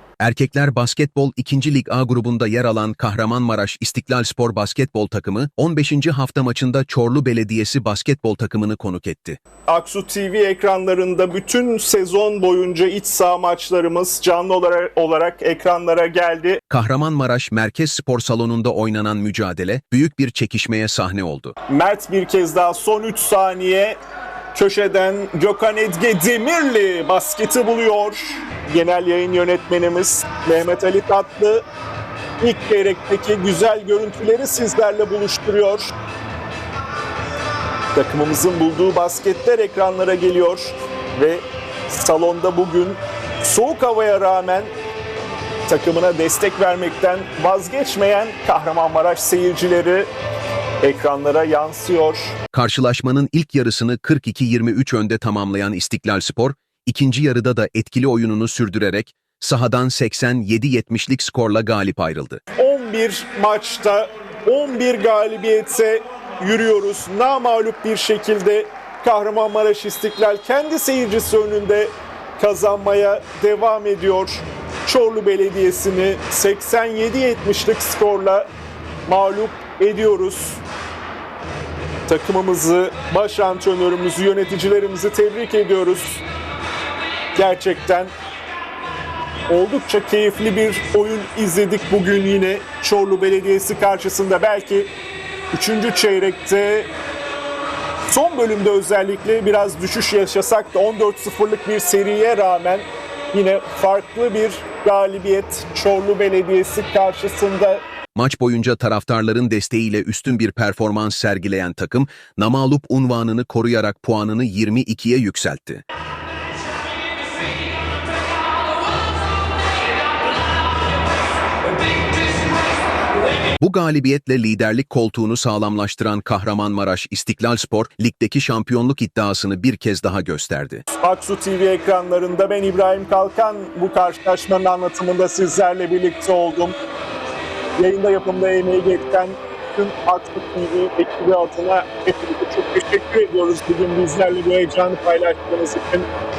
Erkekler Basketbol 2. Lig A grubunda yer alan Kahramanmaraş İstiklal Spor basketbol takımı 15. hafta maçında Çorlu Belediyesi basketbol takımını konuk etti. Aksu TV ekranlarında bütün sezon boyunca iç saha maçlarımız canlı olarak, olarak ekranlara geldi. Kahramanmaraş Merkez Spor Salonu'nda oynanan mücadele büyük bir çekişmeye sahne oldu. Mert bir kez daha son 3 saniye köşeden Gökhan Edge Demirli basketi buluyor. Genel yayın yönetmenimiz Mehmet Ali Tatlı ilk çeyrekteki güzel görüntüleri sizlerle buluşturuyor. Takımımızın bulduğu basketler ekranlara geliyor ve salonda bugün soğuk havaya rağmen takımına destek vermekten vazgeçmeyen Kahramanmaraş seyircileri ekranlara yansıyor. Karşılaşmanın ilk yarısını 42-23 önde tamamlayan İstiklal Spor, ikinci yarıda da etkili oyununu sürdürerek sahadan 87-70'lik skorla galip ayrıldı. 11 maçta 11 galibiyete yürüyoruz. Namağlup bir şekilde Kahramanmaraş İstiklal kendi seyircisi önünde kazanmaya devam ediyor. Çorlu Belediyesi'ni 87-70'lik skorla mağlup ediyoruz. Takımımızı, baş antrenörümüzü, yöneticilerimizi tebrik ediyoruz. Gerçekten Oldukça keyifli bir oyun izledik bugün yine Çorlu Belediyesi karşısında. Belki 3. çeyrekte son bölümde özellikle biraz düşüş yaşasak da 14-0'lık bir seriye rağmen yine farklı bir galibiyet Çorlu Belediyesi karşısında Maç boyunca taraftarların desteğiyle üstün bir performans sergileyen takım, Namalup unvanını koruyarak puanını 22'ye yükseltti. Bu galibiyetle liderlik koltuğunu sağlamlaştıran Kahramanmaraş İstiklal Spor, ligdeki şampiyonluk iddiasını bir kez daha gösterdi. Aksu TV ekranlarında ben İbrahim Kalkan bu karşılaşmanın anlatımında sizlerle birlikte oldum. Yayında yapımda emeği geçen tüm Aksu TV ekibi adına hepinize çok teşekkür ediyoruz. Bugün bizlerle bu heyecanı paylaştığınız için